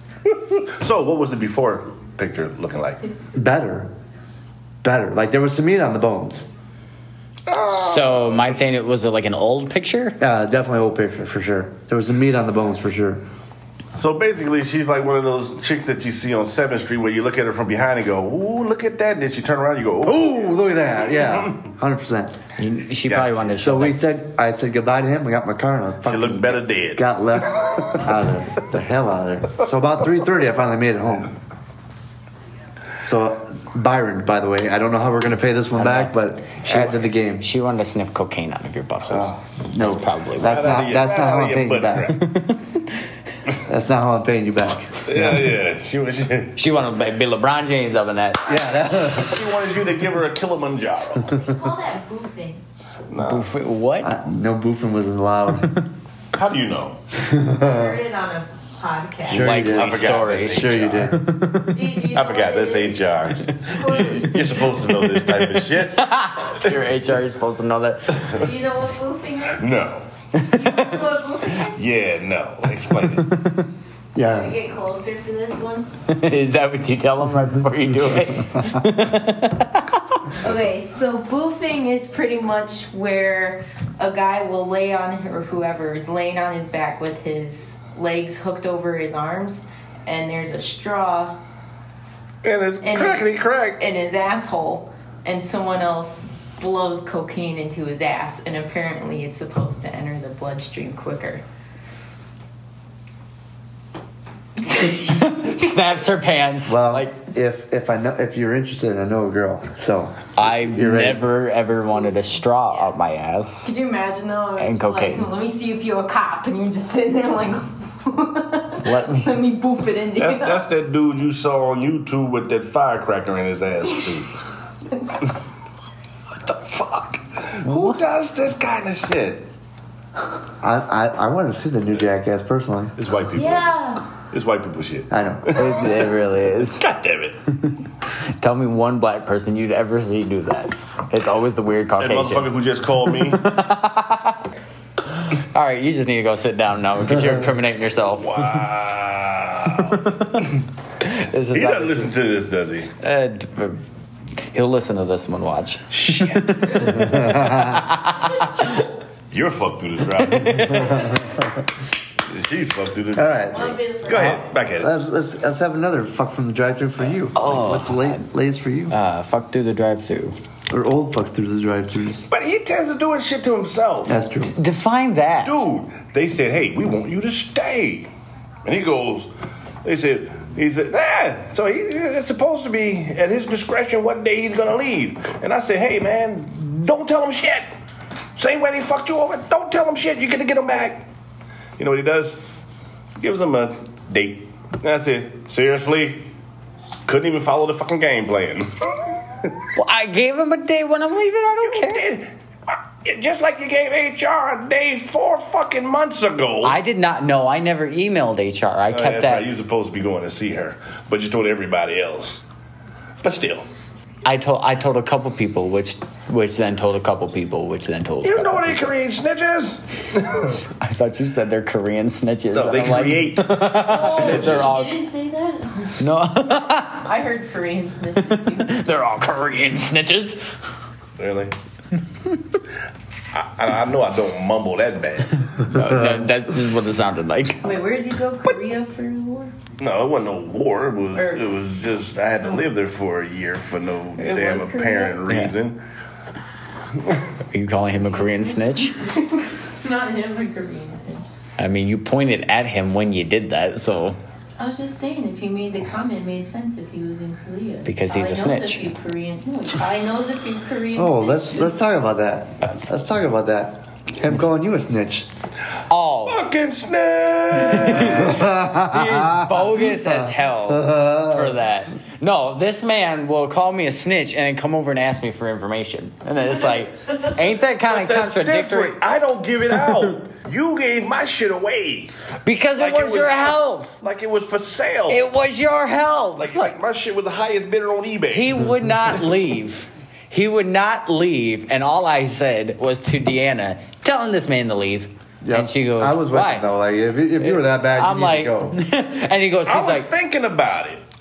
So what was the before picture looking like? Better. Better. Like, there was some meat on the bones. So my thing it was like an old picture. Uh, definitely old picture, for sure. There was some meat on the bones, for sure. So basically, she's like one of those chicks that you see on Seventh Street where you look at her from behind and go, "Ooh, look at that!" Then she turn around, and you go, "Ooh." Ooh, look at that. Yeah, 100%. You- She probably wanted to So show. we that. said, I said goodbye to him. We got my car and I She fucking looked better dead. got left out of there. The hell out of there. So about 3.30, I finally made it home. So, Byron, by the way, I don't know how we're going to pay this one I back, don't but add to the game. she wanted to sniff cocaine out of your butthole. Oh, No, That's probably that's Right out of not your- that's right not out how of I'm your paying you butt back. That's not how I'm paying you back. Yeah, yeah. She was. She She wanted to be LeBron James up in that. Yeah, that, wanted you to give her a Kilimanjaro. They call that boofing. Nah. Buffet- What? no boofing was allowed. How do you know? Uh, Heard it on a podcast. Sure you did. I Likely forgot. story. That's Sure you did. Do you- do you I know forgot. what it is? That's HR. Corey, You're supposed to know this type of shit. Your HR is supposed to know that. Do you know what boofing is? No. You know what boofing is? Yeah, no. Explain it. Can Yeah. we get closer for this one? is that what you tell them right before you do it? Okay, so boofing is pretty much where a guy will lay on, or whoever is laying on his back with his legs hooked over his arms, and there's a straw And it's And- crackety crack. in his asshole, and someone else blows cocaine into his ass, and apparently it's supposed to enter the bloodstream quicker. Snaps her pants. Well, like if if I know if you're interested, I know a girl. So I You're ready. never ever wanted a straw up my ass. Could you imagine though? And it's cocaine. Like, let me see if you're a cop, and you're just sitting there like, Let me- let me boof it into That's, you. that's that dude you saw on YouTube with that firecracker in his ass, too. what the fuck? Who does this kind of shit? I I, I want to see the new Jackass personally. It's white people. yeah. It's white people shit. I know. It, it really is. God damn it. Tell me one black person you'd ever see do that. It's always the weird That Caucasian. motherfucker who just called me. All right, you just need to go sit down now because you're incriminating yourself. wow. This is He not doesn't listen to this, does he? Uh, d- he'll listen to this one. Watch. You're fucked through the drive. She's fucked through the All drive. right. Go ahead, back at it. Let's, let's, let's have another fuck from the drive-through for you. Oh, what's the late, latest for you? Uh, fuck through the drive-through. or old fuck through the drive-throughs? But he tends to doing shit to himself. That's true. Define that. dude, they said, hey, we want you to stay. And he goes, they said, he said, nah. So he, it's supposed to be at his discretion what day he's gonna leave. And I said, hey, man, don't tell him shit. Same way they fucked you over. Don't tell them shit. You're gonna get them back. You know what he does? Gives them a date. That's it. Seriously, couldn't even follow the fucking game plan. Well, I gave him a day when I'm leaving. I don't care. Just like you gave HR a day four fucking months ago. I did not know. I never emailed HR. I Oh, kept that's that. right. You're supposed to be going to see her, but you told everybody else. But still, I told I told a couple people, which which then told a couple people, which then told. a you couple know they people. create snitches. I thought you said they're Korean snitches. No, they and I'm create. They're all- You didn't say that? Like, no, I heard Korean snitches too. they're all Korean snitches. really? I, I I know I don't mumble that bad. No, no, that's just what it sounded like. Wait, where did you go? Korea for the war? No, it wasn't no war. It was it was just I had to live there for a year for no It damn was Korea. apparent Yeah. reason. Are you calling him a Korean snitch? Not him, a Korean snitch. I mean, you pointed at him when you did that, so I was just saying, if he made the comment, it made sense if he was in Korea. Because he's Probably a knows snitch. If you Korean, no, he probably knows if you Korean. Oh, let's snitches. let's talk about that. Let's talk about that. Him calling you a snitch. oh, Fucking snitch. he's bogus as hell for that. No, this man will call me a snitch and then come over and ask me for information, and then it's like, ain't that kind of That's contradictory? different. I don't give it out. You gave my shit away. Because Like it it was your was- health. Like it was for sale. It was your health. like, like my shit was the highest bidder on eBay. He would not leave. He would not leave, and all I said was to Deanna, telling this man to leave. Yeah, And she goes, I was with Why? him though. Like, if, you- if you were that bad, you I'm need like, to go. and he goes, I he's was like, thinking about it.